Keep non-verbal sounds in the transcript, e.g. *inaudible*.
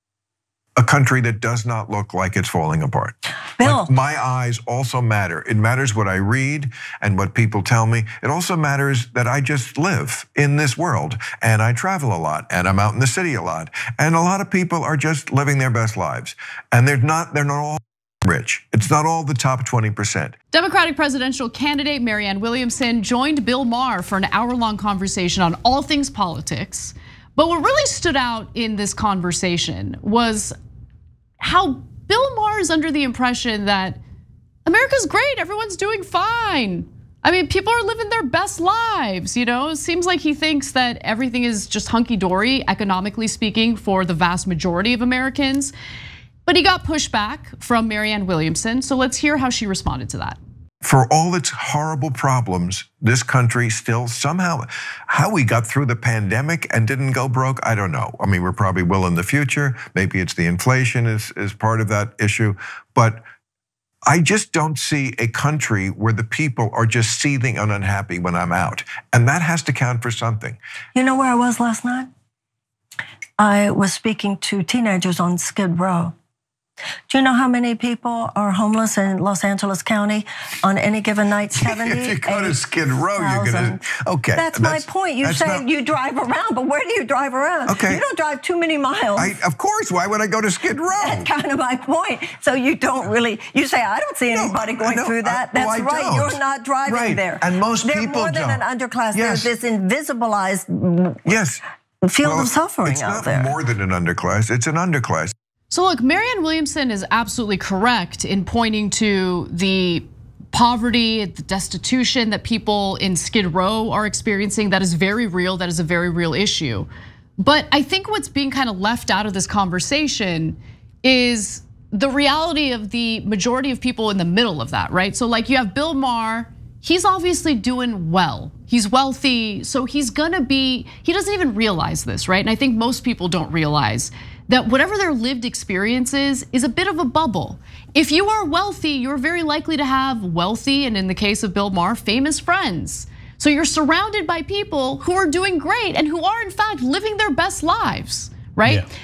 a country that does not look like it's falling apart. Bill. Like my eyes also matter. It matters what I read and what people tell me. It also matters that I just live in this world and I travel a lot and I'm out in the city a lot. And a lot of people are just living their best lives. And they're not, they're not all rich. It's not all the top 20%. Democratic presidential candidate Marianne Williamson joined Bill Maher for an hour long conversation on all things politics. But what really stood out in this conversation was how Bill Maher is under the impression that America's great, everyone's doing fine. I mean, people are living their best lives, you know? It seems like he thinks that everything is just hunky dory, economically speaking, for the vast majority of Americans. But he got pushback from Marianne Williamson. So let's hear how she responded to that for all its horrible problems, this country still somehow, how we got through the pandemic and didn't go broke, I don't know. I mean, we're probably will in the future. Maybe it's the inflation is, is part of that issue. But I just don't see a country where the people are just seething and unhappy when I'm out. And that has to count for something. You know where I was last night? I was speaking to teenagers on Skid Row. Do you know how many people are homeless in Los Angeles County on any given night? 70. *laughs* if you go to Skid Row, you're gonna okay. That's, that's my point. You say not, you drive around, but where do you drive around? Okay. You don't drive too many miles. I, of course. Why would I go to Skid Row? That's kind of my point. So you don't really. You say I don't see anybody no, going no, through uh, that. Oh, I, that's well, right. Don't. You're not driving right. there. And most They're people more than don't. an underclass. Yes. There's this invisibilized. Yes. Field well, of suffering out there. It's not more than an underclass. It's an underclass. So look, Marianne Williamson is absolutely correct in pointing to the poverty, the destitution that people in Skid Row are experiencing. That is very real. That is a very real issue. But I think what's being kind of left out of this conversation is the reality of the majority of people in the middle of that, right? So like you have Bill Maher, he's obviously doing well. He's wealthy, so he's gonna be, he doesn't even realize this, right? And I think most people don't realize that whatever their lived experience is, is a bit of a bubble. If you are wealthy, you're very likely to have wealthy, and in the case of Bill Maher, famous friends. So you're surrounded by people who are doing great and who are in fact living their best lives, right? Yeah.